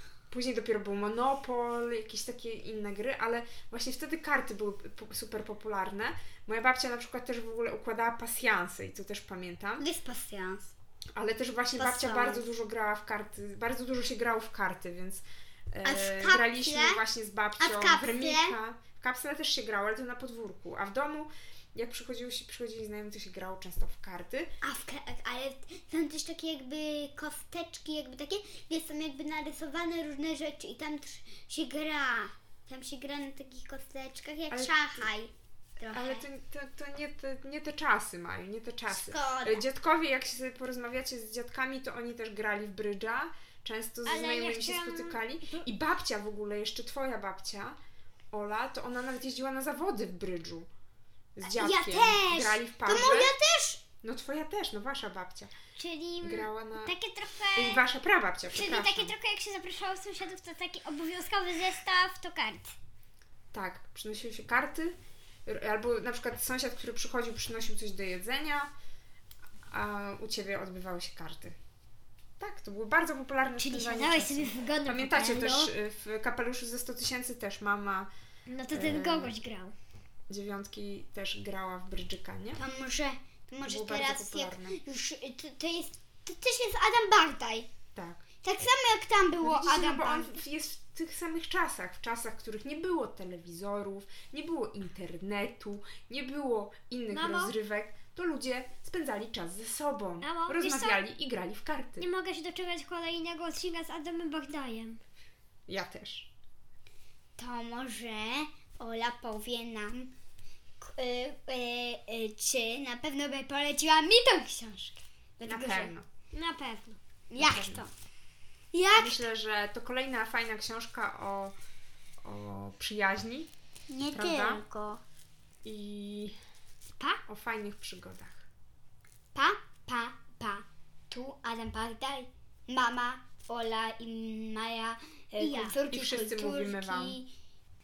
Później dopiero był Monopol, jakieś takie inne gry, ale właśnie wtedy karty były po- super popularne. Moja babcia na przykład też w ogóle układała pasjansy i to też pamiętam. Jest pasjans. Ale też właśnie babcia Pasjans. bardzo dużo grała w karty, bardzo dużo się grało w karty, więc e, A w kapsle? graliśmy właśnie z babcią A w kapsle? remika. W kapsle też się grało, ale to na podwórku. A w domu, jak przychodziły się, przychodzili znajomi, to się grało często w karty. A w kre- ale są też takie jakby kosteczki, jakby takie, gdzie są jakby narysowane różne rzeczy i tam też się gra. Tam się gra na takich kosteczkach jak Ale- szachaj. Trochę. Ale to, to, to nie, te, nie te czasy mają, nie te czasy. Szkoda. E, Dziadkowie, jak się sobie porozmawiacie z dziadkami, to oni też grali w brydża, często ze Ale ja znajomymi chciałam- się spotykali. I babcia w ogóle, jeszcze twoja babcia, Ola, to ona nawet jeździła na zawody w brydżu z dziadkiem. też! Grali w To parze. moja też! No twoja też, no wasza babcia. Czyli mm, Grała na... takie I trochę. wasza prababcia, Czyli przepraszam. takie trochę jak się zapraszało sąsiadów, to taki obowiązkowy zestaw to kart. Tak, przynosiły się karty, r- albo na przykład sąsiad, który przychodził, przynosił coś do jedzenia, a u Ciebie odbywały się karty. Tak, to były bardzo popularne Czyli spędzanie siadałeś czasu. sobie w wygodnym Pamiętacie tak? fotelu. No. też y, w kapeluszu ze 100 tysięcy też mama No to ten em, kogoś grał. dziewiątki też grała w brydżyka, nie? To może, to może było bardzo teraz jak popularne. już, to, to jest, to też jest Adam Bartaj. Tak. Tak samo jak tam było No widzicie, no Adam bo on Bartaj. w- jest w tych samych czasach, w czasach, w których nie było telewizorów, nie było internetu, nie było innych Mamo? rozrywek, to ludzie spędzali czas ze sobą, Mamo, wiesz co? rozmawiali i grali w karty. Nie mogę się doczekać kolejnego odcinka z Adamem Bagdajem. Ja też. To może Ola powie nam, k- y, y, y, czy na pewno by poleciła mi tą książkę. Na że- pewno. Na pewno. Jak pewno. to? Tak. Jak? Myślę, że to kolejna fajna książka o, o przyjaźni Nie Prawda? tylko. i Pa, o fajnych przygodach. pa, pa, pa. Tu Adam Bagdaj, mama, Ola i Maja, y, I ja. kulturki, I wszyscy kulturki. mówimy wam.